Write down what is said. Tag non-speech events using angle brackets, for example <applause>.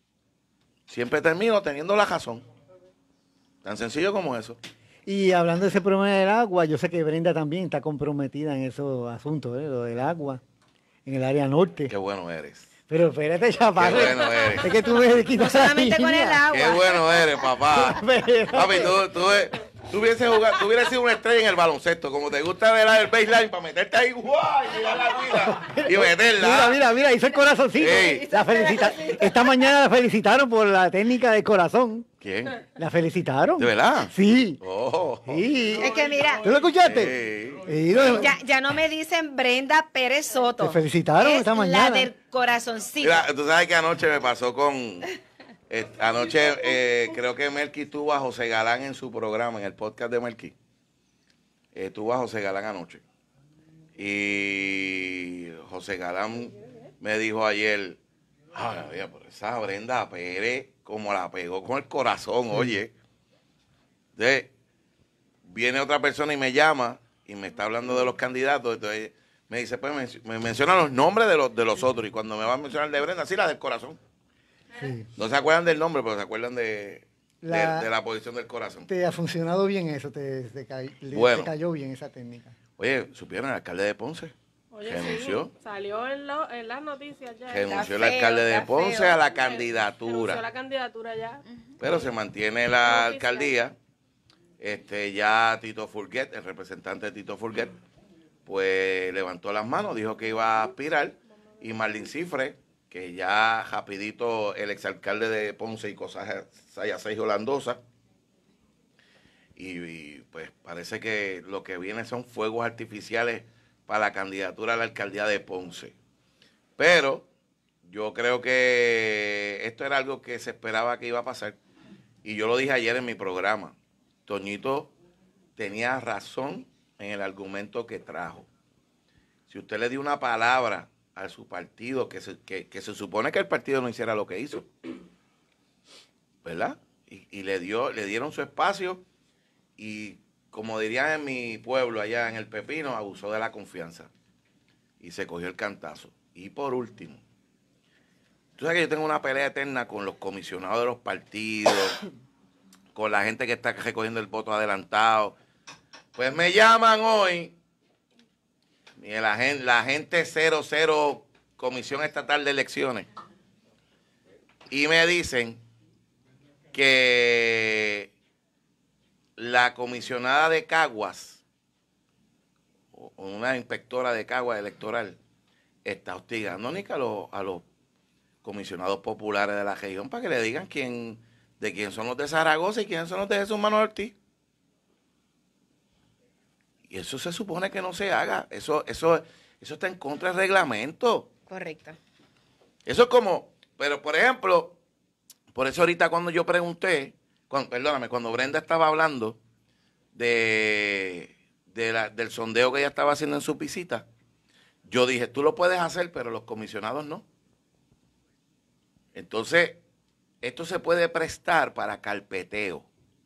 siempre termino teniendo la razón. Tan sencillo como eso. Y hablando de ese problema del agua, yo sé que Brenda también está comprometida en esos asuntos, ¿eh? lo del agua, en el área norte. Qué bueno eres. Pero espérate, chaparro. Qué bueno eres. Es que tú me quitas No la solamente con el agua. Qué bueno eres, papá. <laughs> Papi, tú, tú, tú hubieses jugado, tú hubieras sido una estrella en el baloncesto, como te gusta ver el baseline para meterte ahí, ¡guay! Y dar la vida y meterla. Mira, mira, mira, hizo el corazoncito. Sí. La felicita- Esta mañana la felicitaron por la técnica del corazón. ¿Quién? La felicitaron. ¿De verdad? Sí. Oh. Sí. Es que mira, ¿Tú lo escuchaste? Sí, ya, ya no me dicen Brenda Pérez Soto. Te felicitaron Es esta mañana. La del corazoncito. Mira, tú sabes que anoche me pasó con. Eh, anoche eh, creo que Melqui tuvo a José Galán en su programa, en el podcast de Melqui. Eh, tuvo a José Galán anoche. Y José Galán me dijo ayer, ay, mira, pero esa Brenda Pérez, como la pegó con el corazón, oye. De, viene otra persona y me llama y me está hablando de los candidatos, entonces me dice, pues men- me menciona los nombres de los, de los otros y cuando me va a mencionar el de Brenda, sí, la del corazón. Sí. No se acuerdan del nombre, pero se acuerdan de, de- La- de la posición del corazón. Te ha funcionado bien eso, te, te ca- le- Bueno. te cayó bien esa técnica. Oye, ¿supieron el alcalde de Ponce? Oye, renunció. sí, salió en, lo- en las noticias ya. Renunció el alcalde de Ponce feo. a la Renunció candidatura. la candidatura ya. Pero se mantiene la alcaldía. Este, ya Tito Furguet, el representante de Tito Furguet, pues levantó las manos, dijo que iba a aspirar. Y Marlin Cifre, que ya rapidito el exalcalde de Ponce y Cosas Sayasei Holandosa. Y, y, pues parece que lo que viene son fuegos artificiales para la candidatura a la alcaldía de Ponce. Pero yo creo que esto era algo que se esperaba que iba a pasar. Y yo lo dije ayer en mi programa. Toñito tenía razón en el argumento que trajo. Si usted le dio una palabra a su partido, que se, que, se supone que el partido no hiciera lo que hizo, ¿verdad? Y, y le, dio, le dieron su espacio y, como dirían en mi pueblo, allá en el Pepino, abusó de la confianza y se cogió el cantazo. Y por último, tú sabes que yo tengo una pelea eterna con los comisionados de los partidos, con la gente que está recogiendo el voto adelantado. Pues me llaman hoy, y la gente, la gente Comisión Estatal de Elecciones y me dicen que la comisionada de Caguas, una inspectora de Caguas electoral, está hostigando a los, a comisionados populares de la región para que le digan quién, de quién son los de Zaragoza y quiénes son los de Jesús Manuel Ortiz. Y eso se supone que no se haga. Eso, eso, eso está en contra del reglamento. Correcto. Eso es como, pero por ejemplo, por eso ahorita cuando yo pregunté, cuando, perdóname, cuando Brenda estaba hablando de, de la- del sondeo que ella estaba haciendo en su visita, yo dije, tú lo puedes hacer, pero los comisionados no. Entonces, esto se puede prestar para carpeteo.